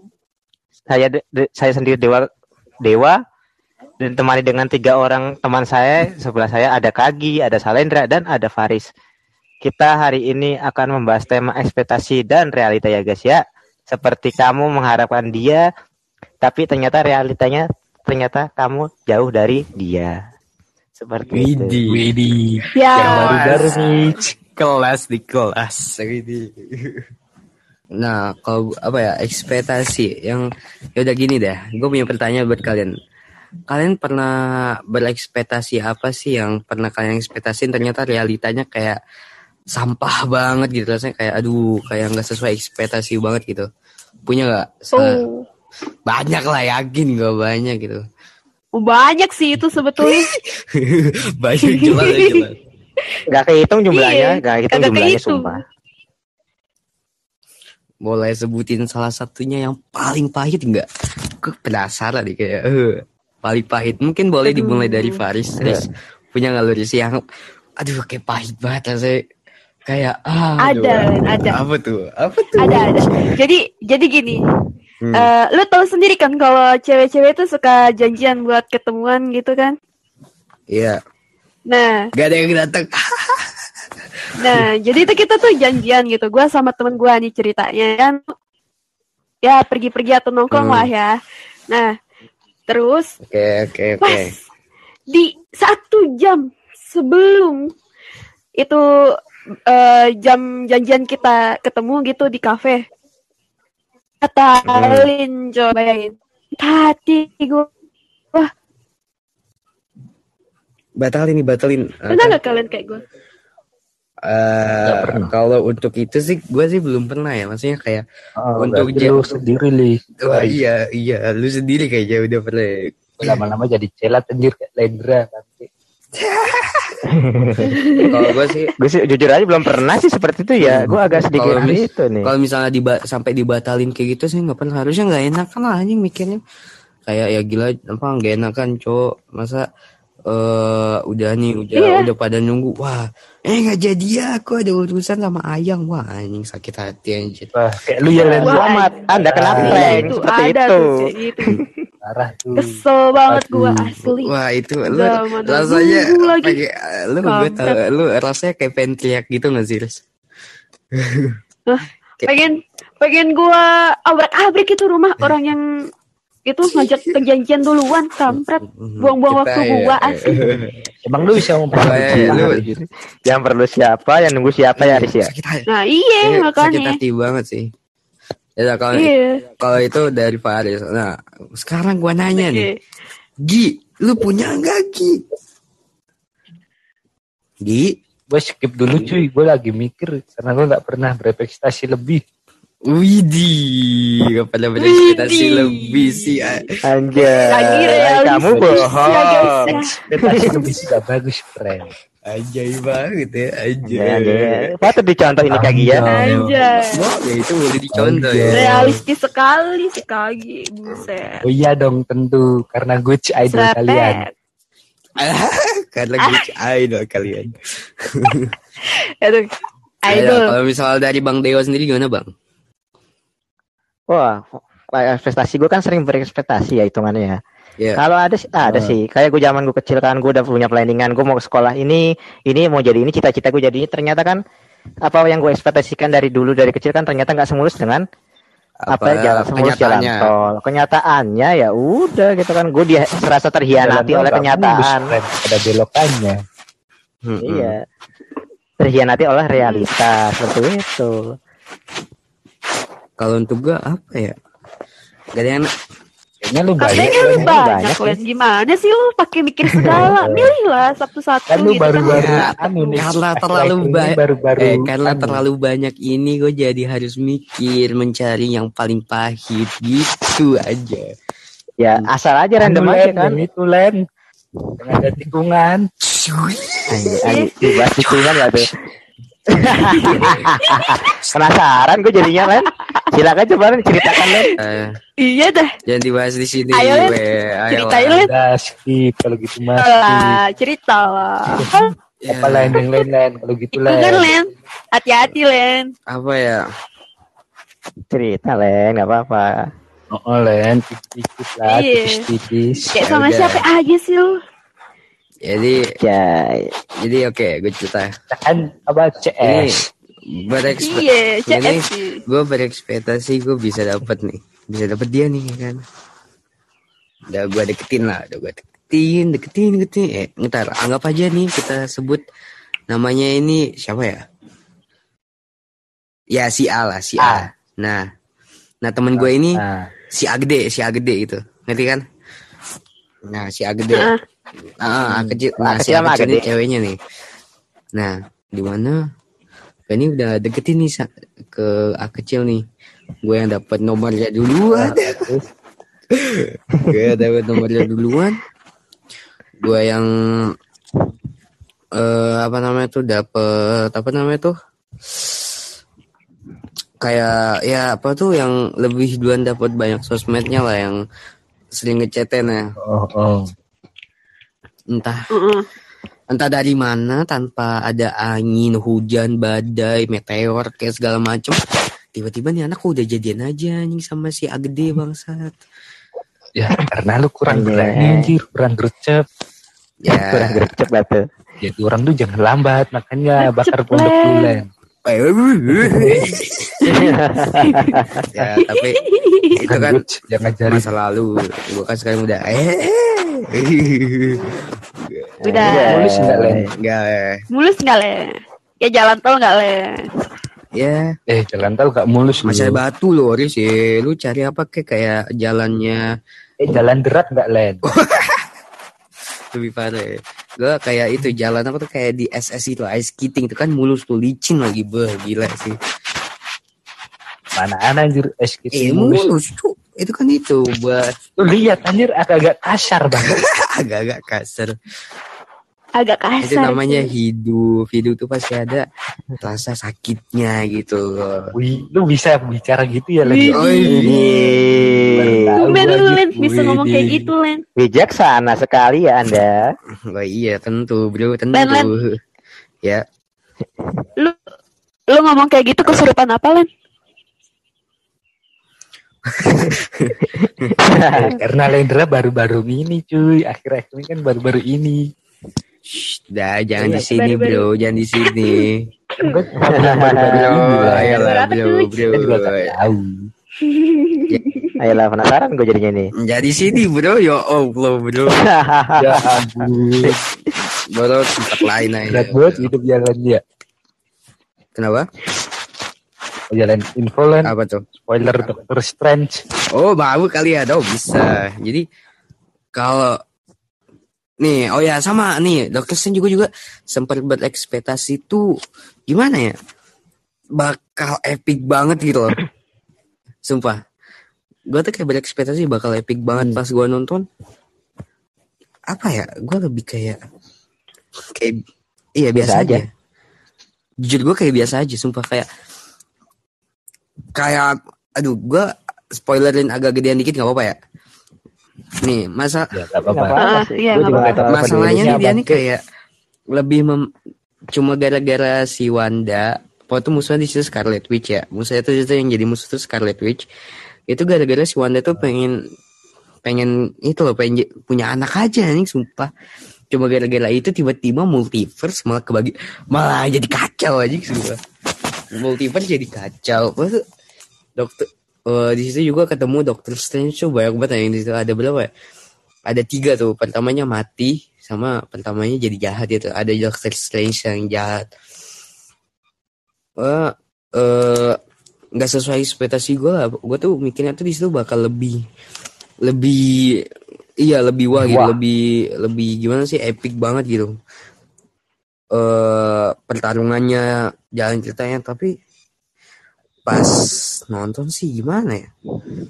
Saya de, saya sendiri Dewa Dewa dan temani dengan tiga orang teman saya sebelah saya ada Kagi, ada Salendra dan ada Faris. Kita hari ini akan membahas tema ekspektasi dan realita ya guys ya. Seperti kamu mengharapkan dia, tapi ternyata realitanya ternyata kamu jauh dari dia. Seperti itu. Widih. Widih. Ya. Yang baru-baru nih. Kelas di kelas. Widih. Nah, kalau apa ya ekspektasi yang ya udah gini deh. Gue punya pertanyaan buat kalian. Kalian pernah berekspektasi apa sih yang pernah kalian ekspektasiin ternyata realitanya kayak sampah banget gitu rasanya kayak aduh kayak nggak sesuai ekspektasi banget gitu. Punya nggak? Oh. Banyak lah yakin gak banyak gitu. Banyak sih itu sebetulnya. banyak jelas jelas. Gak kehitung jumlahnya, Iya, gak kehitung kagak jumlahnya kehitung. sumpah. Boleh sebutin salah satunya yang paling pahit nggak? Gue penasaran nih kayak eh, paling pahit. Mungkin boleh Aduh. dimulai dari Faris. Terus punya nggak lu Riz, yang aduh kayak pahit banget rasanya. Kayak ah, aduh, Ada, ada. Apa tuh? Apa tuh? ada ada. Jadi jadi gini. Hmm. eh, lu tahu sendiri kan kalau cewek-cewek tuh suka janjian buat ketemuan gitu kan? Iya. Nah, Gak ada yang datang. nah jadi itu kita tuh janjian gitu. Gua sama temen gua nih ceritanya kan. Ya pergi-pergi atau nongkrong Hmm. lah ya. Nah, terus Oke oke oke. pas di satu jam sebelum itu eh, jam janjian kita ketemu gitu di kafe batalin coba bayangin hati gue Batalin nih batalin. pernah nggak kalian kayak gue Eh, pernah. kalau untuk itu sih gue sih belum pernah ya. Maksudnya kayak Oh, Untuk lu sendiri li wah iya iya lu sendiri kayaknya udah pernah. lama-lama jadi celat anjir kayak Lendra nanti. Kalau gue sih Gue sih jujur aja belum pernah sih seperti itu ya. Gue agak sedikit Kalau mis- itu nih. kalau misalnya diba sampai dibatalin kayak gitu sih nggak pernah. Harusnya nggak enak kan lah anjing mikirnya. Kayak ya gila apa nggak enak kan cowok. Masa eh udah nih udah Iya. udah pada nunggu. Wah eh nggak jadi ya. Aku ada urusan sama ayang. Wah anjing sakit hati anjir. Wah, kayak lu ya Selamat, Anda kena prank. itu seperti ada itu. gitu Parah tuh. kesel banget gue Aduh. asli wah itu lu Zaman rasanya lagi. pakai lu gue tau Kampret. lu rasanya kayak pengen teriak gitu nggak sih Riz? pengen pengen gue abrak abrik itu rumah orang yang itu ngajak perjanjian duluan kampret buang-buang waktu ya, gua eh, asli Emang lu bisa ngomong eh, lu Yang perlu siapa, yang nunggu siapa ya Riz ya? hati nah iya Ini sakit makanya hati banget sih ya udah, kalau iya kalau itu dari Faris nah sekarang gua nanya nih Oke. Gi lu punya nggak Gi Gi gue skip dulu cuy, gue lagi mikir karena gue nggak pernah berekspektasi lebih. Widih, gak pernah berekspektasi lebih sih. ah. Anjay. Kamu ya, bohong. ya. Ekspektasi lebih sudah bagus, friend. Anjay banget ya, anjay. Anjay, anjay. Patut dicontoh ini kaki ya. Anjay. Wah, ya itu boleh dicontoh ya. realistis sekali si kagi buset Oh iya dong tentu karena gue idol kalian. Serepet. Karena gue idol kalian. Aduh, Ayo, idol kalau misal dari Bang Dewa sendiri gimana Bang? Wah, ekspektasi gue kan sering berekspektasi ya hitungannya ya. Ya. Kalau ada sih, ada Hmm. sih. Kayak gue zaman gue kecil kan, gue udah punya planningan. Gue mau ke sekolah ini, ini mau jadi ini, cita-cita gue jadi ini. Ternyata kan apa yang gue ekspektasikan dari dulu dari kecil kan ternyata nggak semulus dengan apa, jalan semulus jalan kenyataannya? tol. Kenyataannya ya udah gitu kan. Gue dia serasa terhianati Jalan oleh kenyataan. friend. Ada belokannya. Iya. Terhianati oleh realita seperti itu. Kalau untuk gue apa ya? Gak ada yang Kayaknya lu banyak. Katanya lu banyak, banyak. Gimana sih lu pakai mikir segala? Milih lah satu-satu Kan lu gitu baru-baru Ya, anu nih. karena terlalu banyak baru-baru eh, karena anu. terlalu banyak ini gue jadi harus mikir mencari yang paling pahit gitu aja Ya asal aja random Anu, aja kan. itu Len. Yang ada tikungan. Anjir, anjir, dibahas tikungan gak tuh? Penasaran gue jadinya Len. Silakan coba Len, ceritakan Len. Eh, Iya dah. jangan dibahas di sini. Ayo, Len. Ceritain, lah. Len. Skip kalau gitu mas. Lah, cerita lah. Apa lain yang lain lain kalau gitu Itu kan lain. Len. Hati-hati Len. apa ya? Cerita Len, nggak apa-apa. Oh, lain tipis lah, Iya. tipis-tipis. Kayak sama siapa aja sih lu. Jadi, Ya, jadi oke, gue cerita. Kan apa Ini CS? berekspek Iya, ini CS. gue berekspektasi gue bisa dapat nih. Bisa dapat dia nih kan? Udah gue deketin lah udah gue deketin deketin deketin. Eh ntar anggap aja nih kita sebut namanya ini siapa ya? Ya si A lah si A, A. nah nah temen gue ini Nah, si A gede si A gede itu ngerti kan nah si A gede Ah. ah A kecil nah si kecil A sama A kecil ini gede. ceweknya nih. Nah di mana? Gue ini udah deketin nih sa- ke A kecil nih. Gue yang dapat nomornya duluan. Terus? Gue dapat nomornya duluan. Gue yang eh apa namanya tuh dapat apa namanya tuh? Kayak ya apa tuh yang lebih duluan dapat banyak sosmednya lah yang sering ngechatin ya oh, oh. entah Heeh. entah dari mana tanpa ada angin hujan badai meteor kayak segala macem tiba-tiba nih anak udah jadian aja anjing sama si Agede bangsat Ya karena lu kurang berani anjir, kurang gercep. ya kurang gercep lah tuh. Jadi orang tuh jangan lambat, makanya bakar pondok Len. Ya tapi itu Kan jangan jari masa lalu gua kan sekarang udah eh Udah. mulus enggak Len? enggak Mulus nggak Len? Ya jalan tol nggak Len? ya Eh jalan tol gak mulus lu. masih ada batu loh Riz ya. lu cari apa kayak kayak jalannya Eh jalan derat gak Len? lebih parah ya. Gue kayak itu jalan apa tuh kayak di SS itu ice skating itu kan mulus tuh licin lagi beh gila sih Mana ana anjir es gitu eh mulus. mulus tuh itu kan itu buat Lu lihat anjir agak-agak kasar banget. agak-agak kasar Agak kasar. itu namanya hidup hidup tuh pasti ada rasa sakitnya gitu loh Wih, lu bisa bicara gitu ya Len? Wih. Oh, Tahu Tumben lu. Len bisa ngomong kayak gitu Len. bijaksana sekali ya Anda. Oh iya tentu bro tentu Len, Len. ya Lu lu ngomong kayak gitu kesurupan apa Len? Karena Lendra baru-baru ini cuy, akhir-akhir ini kan baru-baru ini. Shh, dah jangan di sini bro jangan di sini ini ayolah bro bro. Ayolah penasaran gue jadinya nih. Jangan di sini bro ya allah bro Ya ampun. bro tempat lain aja Berat banget hidup jalan dia. kenapa Oh, jalan info Len. apa tuh Spoiler Doctor Strange. Oh, mau kali ya, oh bisa. Jadi kalau nih, oh ya sama nih, Dokter Strange juga juga sempat berekspektasi tuh gimana ya? Bakal epic banget gitu loh. Sumpah. Gue tuh kayak berekspektasi bakal epic banget pas gue nonton. Apa ya? Gue lebih kayak kayak iya biasa, Biasa aja. aja. Jujur gue kayak biasa aja, sumpah kayak kayak aduh gue spoilerin agak gedean dikit nggak apa-apa ya nih masa Ya apa-apa. Ah, iya, masalahnya nih dia nih kayak lebih mem cuma gara-gara si Wanda Pokoknya tuh musuhnya di situ Scarlet Witch ya. Musuhnya tuh itu yang jadi musuh tuh Scarlet Witch. Itu gara-gara si Wanda tuh pengen pengen itu loh pengen punya anak aja nih sumpah. Cuma gara-gara itu tiba-tiba multiverse malah kebagi malah jadi kacau aja sumpah. Multiverse jadi kacau. Tuh dokter eh, di situ juga ketemu Doctor Strange tuh banyak banget yang di situ. Ada berapa ya? Ada tiga tuh pertamanya mati sama pertamanya jadi jahat itu ada Doctor Strange yang jahat. Eh eh, nggak sesuai ekspektasi gue lah. Gue tuh mikirnya tuh di situ bakal lebih lebih iya lebih wah gitu Wah. lebih lebih gimana sih epic banget gitu. Eh pertarungannya jalan ceritanya tapi pas nonton sih gimana ya?